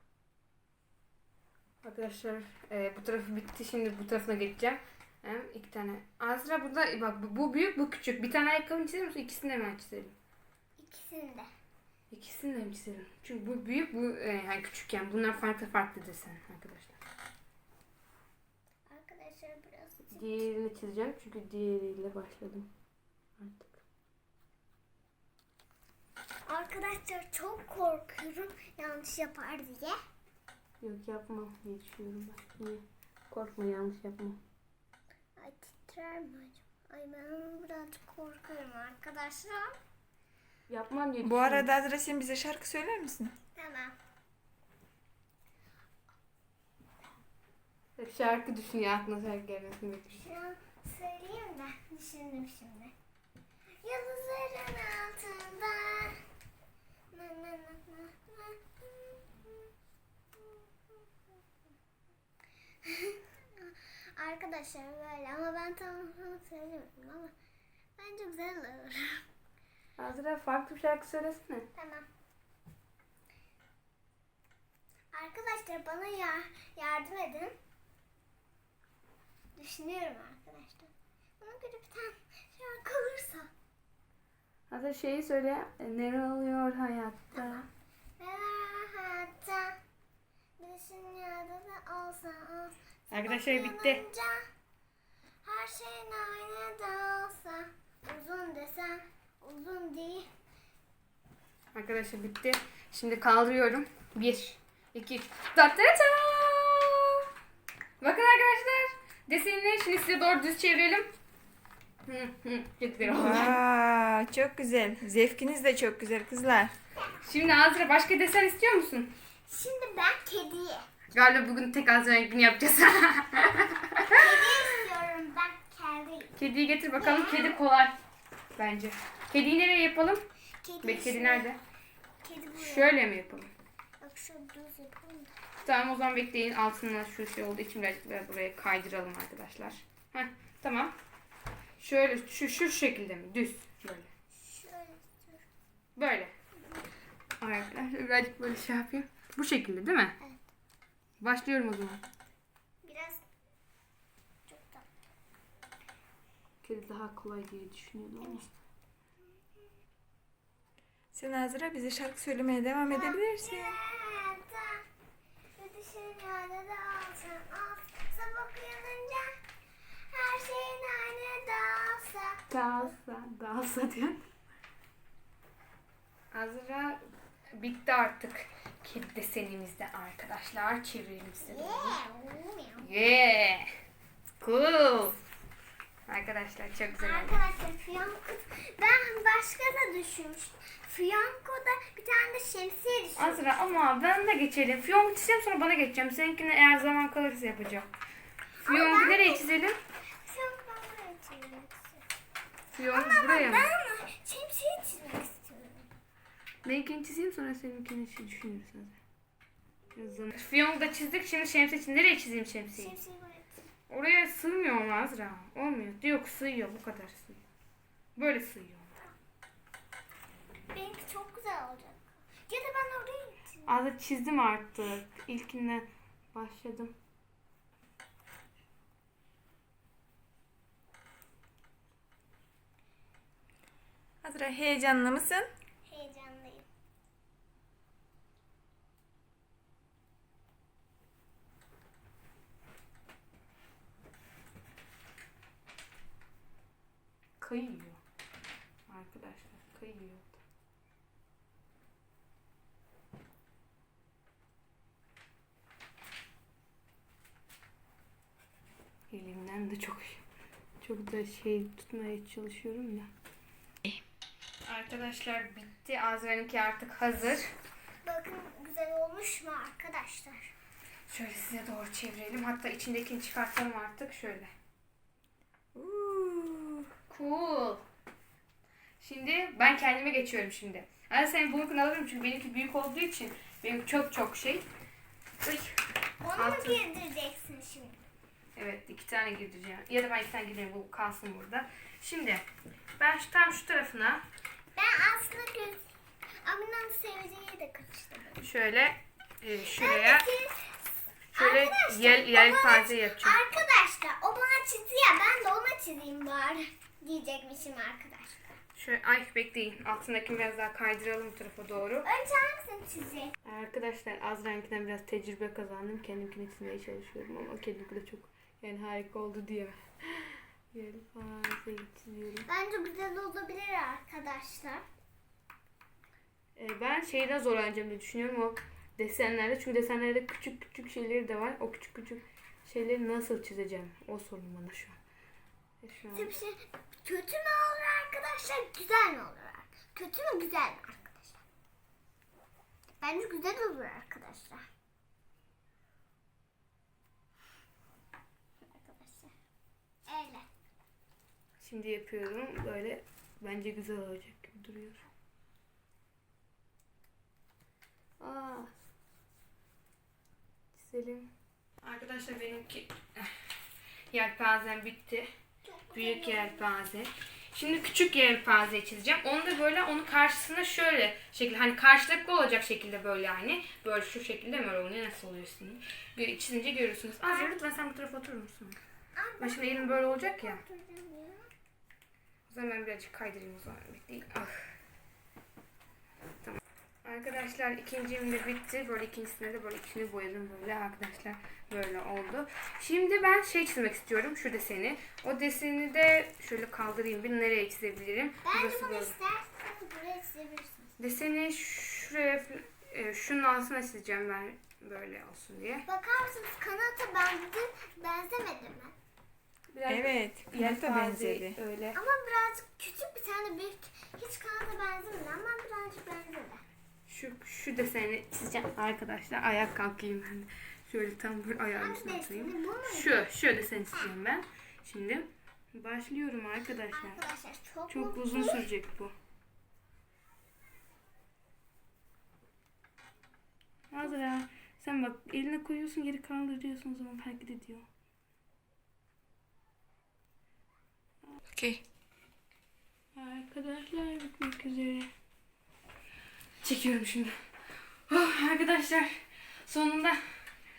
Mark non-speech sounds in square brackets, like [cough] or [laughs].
Arkadaşlar e, bu tarafı bitti. Şimdi bu tarafına geçeceğim. Hem iki tane. Azra burada bak bu- büyük bu küçük. Bir tane ayakkabı çizelim misin? İkisini de mi çizelim? İkisini de. İkisini de mi çizelim? Çünkü bu büyük bu e, yani küçükken. Bunlar farklı farklı desen arkadaşlar. Arkadaşlar biraz Diğerini çizeceğim çünkü diğeriyle başladım. Artık. Arkadaşlar çok korkuyorum yanlış yapar diye. Yok yapmam diye düşünüyorum ben. Niye? Korkma yanlış yapma. Ay titrer mi acaba? Ay ben birazcık korkuyorum arkadaşlar. Yapmam diye Bu arada Azra sen bize şarkı söyler misin? Tamam. Hep şarkı düşünüyor aklına şarkı gelmesini bekliyor. Şu an söyleyeyim de düşündüm şimdi. Yıldızların altında. Na na na na na. [laughs] Arkadaşlar böyle ama ben tam söylemiyorum ama bence güzel olur. Azra farklı bir şarkı söylesene. Tamam. Arkadaşlar bana ya yardım edin. Düşünüyorum arkadaşlar. Bana göre bir tane şarkı olursa. Azra şeyi söyle. E, Ne oluyor hayatta? Hatta bir dünyada da olsa olsa. Arkadaşlar bitti. Her şeyin aynı da olsa. Uzun desem uzun değil. Arkadaşlar bitti. Şimdi kaldırıyorum. Bir, iki, üç. Ta ta ta! Bakın arkadaşlar. Desenini şimdi size doğru düz çevirelim. Hı hı. Çok güzel oldu. Aa, çok güzel. Zevkiniz de çok güzel kızlar. Şimdi Azra başka desen istiyor musun? Şimdi ben kediye. Galiba bugün tek Azra günü yapacağız. [laughs] Kedi istiyorum ben kedi. Kediyi getir bakalım. Kedi kolay. Bence. Kediyi nereye yapalım? Kedi, Be kedi nerede? Kedi buraya. Şöyle mi yapalım? Bak şöyle düz yapalım da. Tamam o zaman bekleyin. Altından şu şey olduğu için birazcık biraz buraya kaydıralım arkadaşlar. Heh, tamam. Şöyle şu şu şekilde mi? Düz. Böyle. Şöyle. Böyle. Arkadaşlar birazcık böyle şey yapayım. Bu şekilde değil mi? Evet. Başlıyorum o zaman. Biraz çok da. Kedi daha kolay diye düşünüyordum ama. Sen Azra bize şarkı söylemeye devam edebilirsin. Hayatta bir dünyada da olsa of. Sabah uyanınca her şeyin aynı da olsa. Dağılsa, dağılsa diyor. Azra bitti artık. Kedi desenimizde arkadaşlar. Çevirelim size. de. Yeah. Yeah. Cool. Arkadaşlar çok güzel. Arkadaşlar fiyanko ben başka da düşünmüştüm. Fiyanko'da bir tane de şemsiye düşünmüştüm. Azra ama ben de geçelim. Fiyonku çizeceğim sonra bana geçeceğim. Seninkini eğer zaman kalırsa yapacağım. Fiyonku ben nereye çizelim? Fiyanko ben buraya çizmek istiyorum. Buraya mı? ben şemsiye çizmek istiyorum. Benimkini çizeyim sonra seninkini düşünürüz Fiyonku da çizdik. Şimdi şemsiye için nereye çizeyim şemsiyeyi? Şemsiye buraya. Oraya sığmıyor mu Azra? Olmuyor. Yok sığıyor bu kadar sığıyor. Böyle sığıyor. Benimki çok güzel olacak. Ya da ben oraya gideceğim. Azra çizdim artık. İlkinden başladım. Azra heyecanlı mısın? Kayıyor. Arkadaşlar kayıyor. Elimden de çok çok da şey tutmaya çalışıyorum ya. Arkadaşlar bitti. Azra'nınki artık hazır. Bakın güzel olmuş mu arkadaşlar? Şöyle size doğru çevirelim. Hatta içindekini çıkartalım artık. Şöyle. Cool. Şimdi ben kendime geçiyorum şimdi. Hadi sen bununkini alırım çünkü benimki büyük olduğu için benim çok çok şey. Uy. Onu mu Altı. girdireceksin şimdi? Evet iki tane gireceğim. Ya da ben iki tane gireyim bu kalsın burada. Şimdi ben şu, tam şu tarafına Ben aslında göz... Amina'nın seveceği de karıştırdım. şöyle e, şuraya şöyle yel, yelpaze yapacağım. Arkadaşlar o bana çizdi ya ben de ona çizeyim bari. Diyecekmişim arkadaşlar. Şöyle ay bekleyin. Altındakini biraz daha kaydıralım bu tarafa doğru. Önce hangisini çizecek? Arkadaşlar Azra'nınkinden biraz tecrübe kazandım. Kendimkini çizmeye çalışıyorum ama kendimki de çok yani harika oldu diye. [laughs] Yelpaze çiziyorum. Bence güzel olabilir arkadaşlar. Ee, ben şeyden zorlanacağım diye düşünüyorum o desenlerde. Çünkü desenlerde küçük küçük şeyleri de var. O küçük küçük şeyleri nasıl çizeceğim? O sorun bana şu an. Tabii şey, kötü mü olur arkadaşlar, güzel mi olur? Kötü mü, güzel mi arkadaşlar? Bence güzel olur arkadaşlar. Arkadaşlar. Öyle. Şimdi yapıyorum. Böyle bence güzel olacak gibi duruyor. Aa. Çizelim. Arkadaşlar benimki yelpazem bitti. Büyük yelpaze. Şimdi küçük yelpaze çizeceğim. Onu da böyle onun karşısına şöyle şekilde hani karşılıklı olacak şekilde böyle hani böyle şu şekilde mi oluyor nasıl oluyor? Gö- Çizince görüyorsunuz. Az lütfen sen bu tarafa oturur musun? Ben şimdi elim böyle olacak ya. O zaman ben birazcık kaydırayım o zaman. Bekleyin. Ah. Arkadaşlar ikincim de bitti. Böyle ikincisine de böyle içini boyadım böyle arkadaşlar. Böyle oldu. Şimdi ben şey çizmek istiyorum. Şu deseni. O deseni de şöyle kaldırayım. Bir nereye çizebilirim? Bence Burası bunu böyle. isterseniz buraya çizebilirsiniz. Deseni şuraya e, şunun altına çizeceğim ben böyle olsun diye. Bakar mısınız kanata benzedi, benzemedi mi? Biraz Evet. Kanata yelpaze benzedi. Öyle. Ama birazcık küçük bir tane büyük. Hiç kanata benzemedi ama birazcık benzedi. Şu, şu deseni çizeceğim arkadaşlar. Ayak kalkayım ben de. Şöyle tam böyle ayağımın üstüne mu? Şu, şu deseni çizeceğim ben. Şimdi başlıyorum arkadaşlar. Arkadaşlar çok, Çok uzun sürecek bu. Azra sen bak eline koyuyorsun geri kaldırıyorsun o zaman hareket ediyor. Okey. Arkadaşlar bitmek üzere. Çekiyorum şimdi. Oh, arkadaşlar sonunda